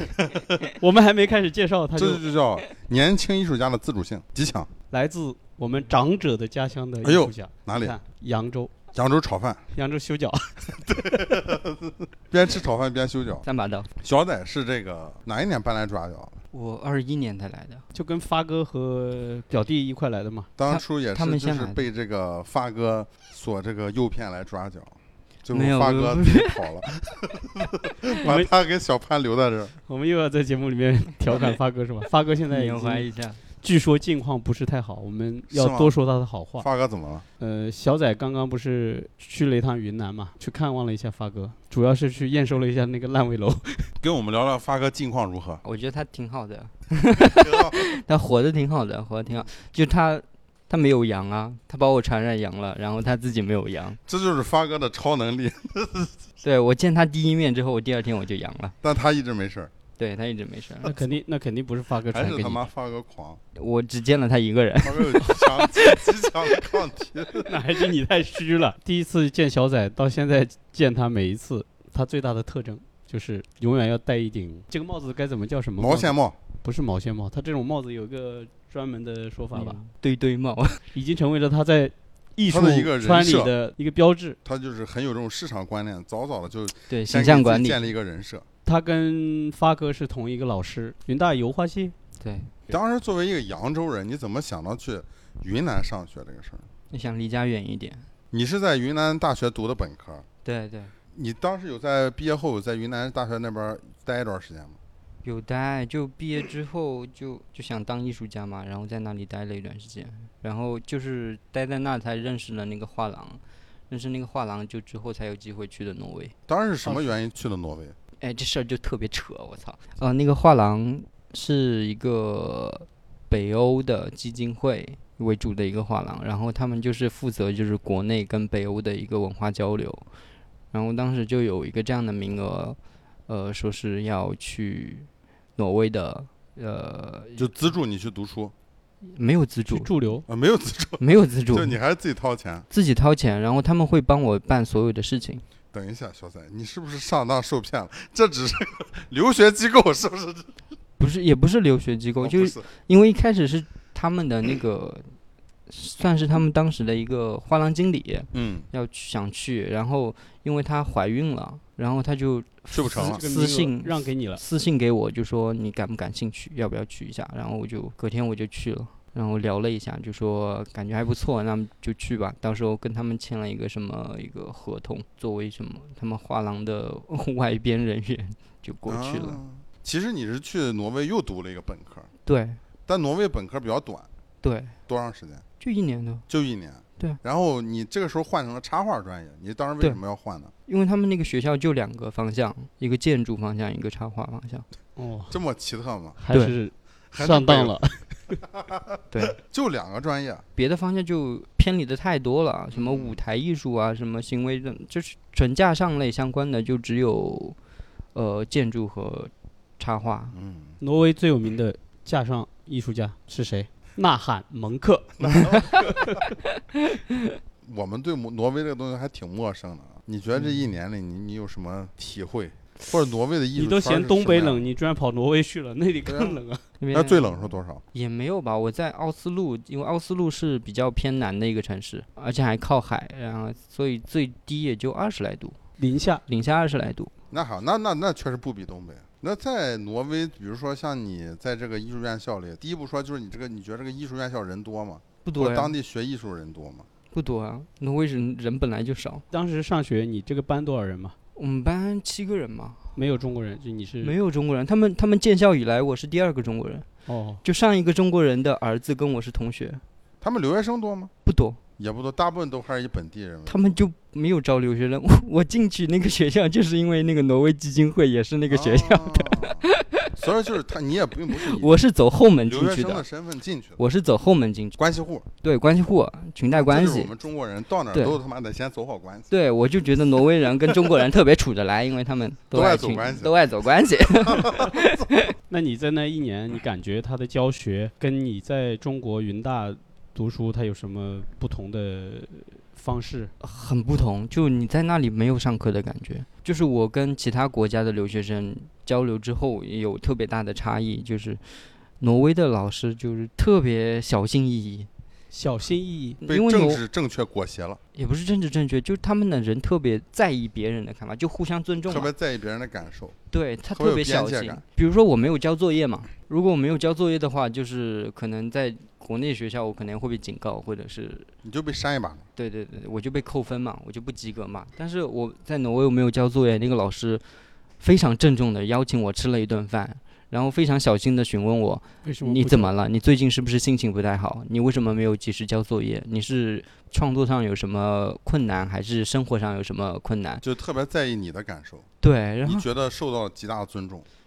我们还没开始介绍，他就这就叫年轻艺术家的自主性极强。来自我们长者的家乡的艺哎呦术家，哪你里？看扬州，扬州炒饭，扬州修脚，边吃炒饭边修脚。三把刀。小仔是这个哪一年搬来抓脚？我二一年才来的，就跟发哥和表弟一块来的嘛。当初也他是们就先是来的被这个发哥所这个诱骗来抓脚，最没后有发哥自己跑了，把没他给小潘留在这儿。我们又要在节目里面调侃发 哥是吧？发哥现在已缅怀经一下。？据说近况不是太好，我们是要吗多说他的好话。发哥怎么了？呃，小仔刚刚不是去了一趟云南嘛，去看望了一下发哥，主要是去验收了一下那个烂尾楼。跟我们聊聊发哥近况如何我觉得他挺好的，他活得挺好的，活得挺好。就他，他没有阳啊，他把我传染阳了，然后他自己没有阳。 这就是发哥的超能力，对我见他第一面之后，我第二天我就阳了。但他一直没事儿，对他一直没事儿， 那肯定，那肯定不是发哥还传是给他你妈的，发哥狂，我只见了他一个人。发哥有强 极强的抗体。 那还是你太虚了。 第一次见小仔，到现在见他每一次，他最大的特征就是永远要戴一顶这个帽子，该怎么叫什么？毛线，帽，不是毛线帽，他这种帽子有一个专门的说法吧，嗯堆堆帽，已经成为了他在艺术他的一个人穿里设的一个标志。他就是很有这种市场观念，早早的就对先给自己形象管理。建立一个人设。他跟发哥是同一个老师，云大油画系。对，当时作为一个扬州人，你怎么想到去云南上学这个事儿？你想离家远一点。你是在云南大学读的本科，对对，你当时有在毕业后有在云南大学那边待一段时间吗？有待就毕业之后就就想当艺术家嘛，然后在那里待了一段时间，然后就是待在那才认识了那个画廊，认识那个画廊就之后才有机会去的挪威。当时是什么原因去了挪威？哎，这事儿就特别扯，我操！呃，那个画廊是一个北欧的基金会为主的一个画廊，然后他们就是负责就是国内跟北欧的一个文化交流，然后当时就有一个这样的名额，呃，说是要去挪威的。呃，就资助你去读书没有资去助，驻留，啊？没有资助，没有资助就，你还是自己掏钱。自己掏钱，然后他们会帮我办所有的事情。等一下，小仔，你是不是上当受骗了？这只是 个留学机构，是不是？不是，也不是留学机哦构，不就是是因为一开始是他们的那个，算是他们当时的一个画廊经理嗯，要去想去，然后因为她怀孕了，然后她就去不成了这。个私名额信让给你了。私信给我，就说你感不感兴趣，要不要去一下？然后我就隔天我就去了，然后聊了一下，就说感觉还不错，那么就去吧。到时候跟他们签了一个什么一个合同，作为什么他们画廊的外边人员就过去了。啊其实你是去挪威又读了一个本科，对但挪威本科比较短，对，多长时间？就一年多，就一年。对。然后你这个时候换成了插画专业，你当时为对什么要换呢？因为他们那个学校就两个方向，一个建筑方向，一个插画方向。哦，这么奇特吗？还是上当了。 对，就两个专业，啊别的方向就偏离的太多了，什嗯么舞台艺术啊，什么行为的，就是纯架上类相关的，就只有呃建筑和插画。嗯，挪威最有名的架上艺术家是谁？呐喊蒙克，嗯我们对挪挪威这个东西还挺陌生的。啊你觉得这嗯一年里你你有什么体会，或者挪威的艺术？你都嫌东北冷，。你居然跑挪威去了，那里更冷啊！那那边最冷是多少？也没有吧？我在奥斯陆，因为奥斯陆是比较偏南的一个城市，而且还靠海，然后所以最低也就二十来度，零下零下二十来度。那好，那那那确实不比东北。那在挪威，比如说像你在这个艺术院校里，第一步说就是你这个，你觉得这个艺术院校人多吗？不或多者呀当，地学艺术人多吗？不多啊。挪威人人本来就少，当时上学，你这个班多少人嘛？我们班七个人嘛，没有中国人，就你是没有中国人。他们他们建校以来，我是第二个中国人，哦，就上一个中国人的儿子跟我是同学，他们留学生多吗？不多，也不多，大部分都还是以本地人为主。他们就没有招留学生。 我我进去那个学校，就是因为那个挪威基金会也是那个学哦校，的。所以就是他，你也并不是以我是走后门进留学去生的的，身份进去的，我是走后门进去，关系户，对关系户、裙带关这就是我系。们中国人到哪儿对都他妈得先走好关系。对，我就觉得挪威人跟中国人特别处得来，因为他们都爱爱走群关系都爱走关系。那你在那一年，你感觉他的教学跟你在中国云大读书，他有什么不同的方式？很不同，就你在那里没有上课的感觉。就是我跟其他国家的留学生交流之后，也有特别大的差异，就是挪威的老师就是特别小心翼翼，小心翼翼，被因为政挪治正确裹挟了，也不是政治正确，就是他们的人特别在意别人的看法，就互相尊重特嘛。别在意别人的感受。对他特别特有别边小界心感。比如说我没有交作业嘛，如果我没有交作业的话，就是可能在国内学校我可能会被警告，或者是你就被扇一巴掌，对对对，我就被扣分嘛，我就不及格嘛。但是我在挪威我没有交作业，那个老师非常郑重的邀请我吃了一顿饭，然后非常小心的询问我为什么你不怎做么了？你最近是不是心情不太好？你为什么没有及时交作业？你是创作上有什么困难，还是生活上有什么困难？就特别在意你的感受，对，然你后觉得受到了极大的尊重、